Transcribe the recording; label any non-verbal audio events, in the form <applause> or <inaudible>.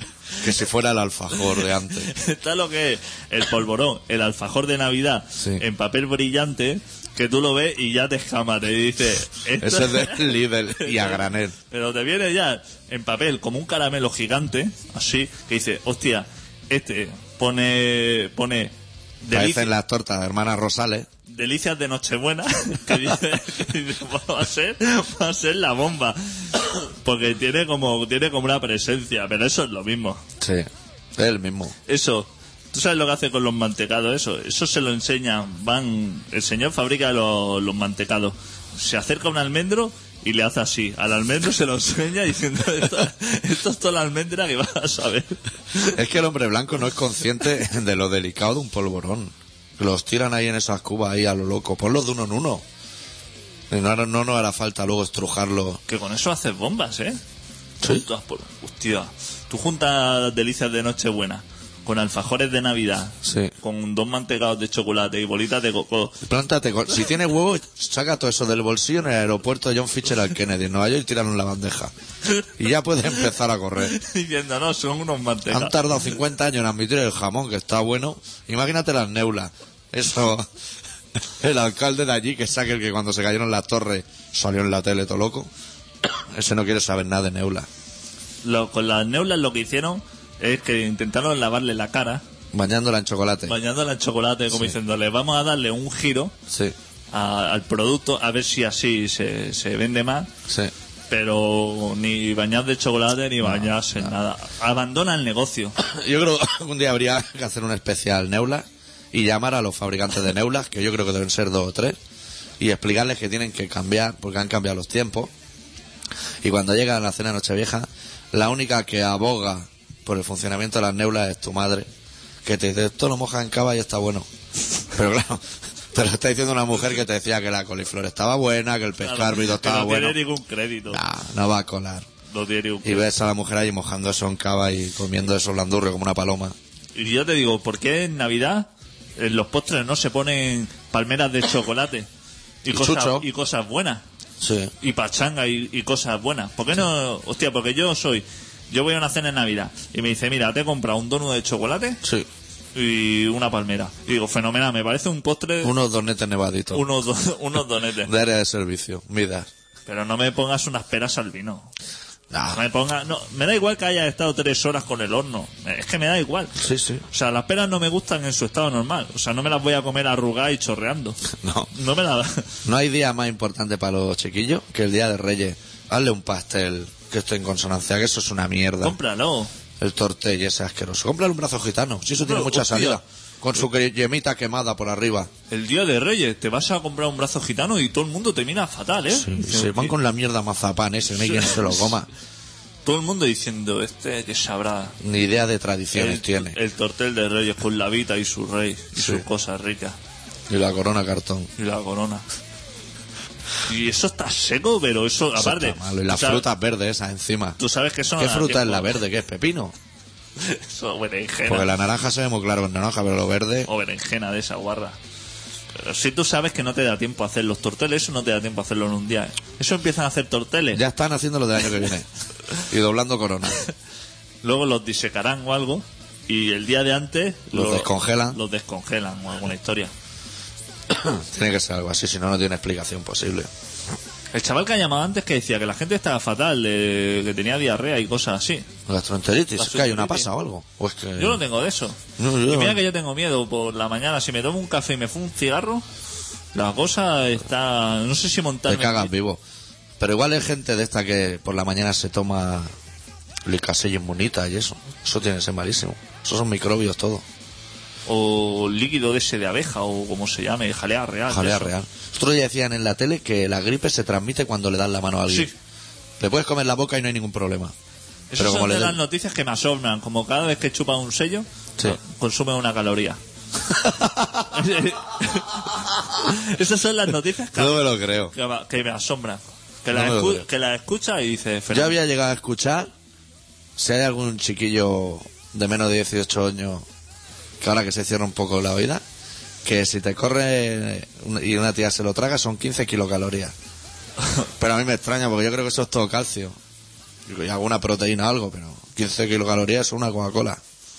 Que si fuera el alfajor de antes. Está lo que es el polvorón, el alfajor de Navidad, Sí. en papel brillante, que tú lo ves y ya te escama, te dice... "Esto Ese es del Lidl y a granel. Pero te viene ya en papel como un caramelo gigante, así, que dice, hostia, este pone... pone delicia- Parecen las tortas de hermanas Rosales. Delicias de Nochebuena, <laughs> que dice, que dice, "Pues va a ser, va a ser la bomba. <coughs> Porque tiene como, tiene como una presencia, pero eso es lo mismo. Sí. Es el mismo. Eso, ¿tú sabes lo que hace con los mantecados eso? Eso se lo enseña, van, el señor fabrica los, los mantecados. Se acerca un almendro y le hace así. Al almendro se lo enseña diciendo, <laughs> esto, esto es toda la almendra que vas a saber. Es que el hombre blanco no es consciente <laughs> de lo delicado de un polvorón. Los tiran ahí en esas cubas ahí a lo loco. Ponlos de uno en uno. Y no, no nos hará falta luego estrujarlo. Que con eso haces bombas, ¿eh? Sí. Juntas por- hostia, tú juntas delicias de Nochebuena con alfajores de Navidad, Sí. con dos mantecados de chocolate y bolitas de coco. <laughs> Plántate, con- si tiene huevo, saca todo eso del bolsillo en el aeropuerto de John Fitzgerald Kennedy en Nueva York y tíralo en la bandeja. Y ya puedes empezar a correr. Diciendo, no, son unos Han mantecados. tardado 50 años en admitir el jamón, que está bueno. Imagínate las neulas. Eso, <laughs> el alcalde de allí, que saque el que cuando se cayeron las torres salió en la tele todo loco. <coughs> Ese no quiere saber nada de neulas. Lo- con las neulas lo que hicieron es que intentaron lavarle la cara, Bañándola en chocolate. bañándola en chocolate, como Sí. diciéndole, vamos a darle un giro Sí, a- al producto, a ver si así se, se vende más. sí. Pero ni bañar de chocolate ni bañarse en nada. Abandona el negocio. <coughs> Yo creo que un día habría que hacer un especial neulas y llamar a los fabricantes de neulas, que yo creo que deben ser dos o tres, y explicarles que tienen que cambiar, porque han cambiado los tiempos. Y cuando llega la cena de Nochevieja, la única que aboga por el funcionamiento de las neulas es tu madre, que te dice, esto lo mojas en cava y está bueno. <laughs> Pero claro, <laughs> te lo está diciendo una mujer que te decía que la coliflor estaba buena, que el pescado Claro, que estaba no bueno. tiene ningún crédito. Nah, no va a colar. No tiene ningún Y ves a la mujer ahí mojando eso en cava y comiendo eso blandurrio como una paloma. Y yo te digo, ¿por qué en Navidad en los postres no se ponen palmeras de chocolate? Y, Y cosas, chucho. y cosas buenas. Sí. Y pachanga y, y cosas buenas. ¿Por qué no? Hostia, porque yo soy. Yo voy a una cena en Navidad y me dice, mira, te he comprado un donut de chocolate Sí. y una palmera. Y digo, fenomenal, me parece un postre, Unos donetes nevaditos. unos, do- <laughs> unos donetes. De área de servicio. Mira. Pero no me pongas unas peras al vino. Nah. No me pongas. No, me da igual que haya estado tres horas con el horno. Es que me da igual. Sí, sí. O sea, las peras no me gustan en su estado normal. O sea, no me las voy a comer arrugadas y chorreando. No. No me las... No hay día más importante para los chiquillos que el día de Reyes. Hazle un pastel que esté en consonancia, que eso es una mierda. Cómpralo. El tortell ese asqueroso. Cómprale un brazo gitano. Si eso tiene No, mucha hostia. salida. Con su que- yemita quemada por arriba. El día de Reyes te vas a comprar un brazo gitano y todo el mundo te mira fatal, ¿eh? Y Dice, se van con la mierda mazapán ese, no hay quien se lo coma. Todo el mundo diciendo, este que sabrá... Ni idea de El, tradiciones tiene. el tortel de Reyes con la vita y su rey y sus cosas ricas Y la corona cartón. y la corona. Y eso está seco, pero eso, Eso aparte... está malo. Y las tú sabes- frutas verdes esas encima. Tú sabes que son... ¿Qué a fruta es tiempo- la verde? ¿Qué es pepino? Eso, berenjena. Porque la naranja se ve muy claro en naranja, pero lo verde. o berenjena de esa guarra. Pero si tú sabes que no te da tiempo a hacer los torteles, eso no te da tiempo a hacerlo en un día. ¿eh? Eso empiezan a hacer torteles, Ya están haciendo lo del año que viene. Y doblando corona. <laughs> luego los disecarán o algo, y el día de antes Los descongelan. Los descongelan o alguna historia. Ah, Tiene que ser algo así, si no, no tiene explicación posible. El chaval que ha llamado antes que decía que la gente estaba fatal, de- que tenía diarrea y cosas así. Gastroenteritis, es que hay una Gastroenteritis. pasa o algo. O es que... Yo no tengo de eso. No, yo- Y mira que yo tengo miedo por la mañana. Si me tomo un café y me fumo un cigarro, la cosa está. No sé si montarme. Te cagas vivo. Pero igual hay gente de esta que por la mañana se toma licasello inmunita y eso. Eso tiene que ser malísimo. Esos son microbios todo. O líquido de ese de abeja o como se llame, jalea real. Jalea Ah, eso. real. Otro día decían en la tele que la gripe se transmite cuando le dan la mano a alguien. Sí. Te puedes comer la boca y no hay ningún problema. Esas Pero como son le de den- las noticias que me asombran. Como cada vez que chupa un sello, Sí. consume una <laughs> caloría. Esas son las noticias que, No me lo creo. que me- que me asombran. Que No las me lo escu- creo. que las escuchas y dices, Yo Fernando, había llegado a escuchar si hay algún chiquillo de menos de 18 años que ahora que se cierra un poco la oída, que si te corre un- y una tía se lo traga son 15 <laughs> kilocalorías. Pero a mí me extraña porque yo creo que eso es todo calcio. Y alguna proteína o algo, pero 15 kilocalorías es una Coca-Cola.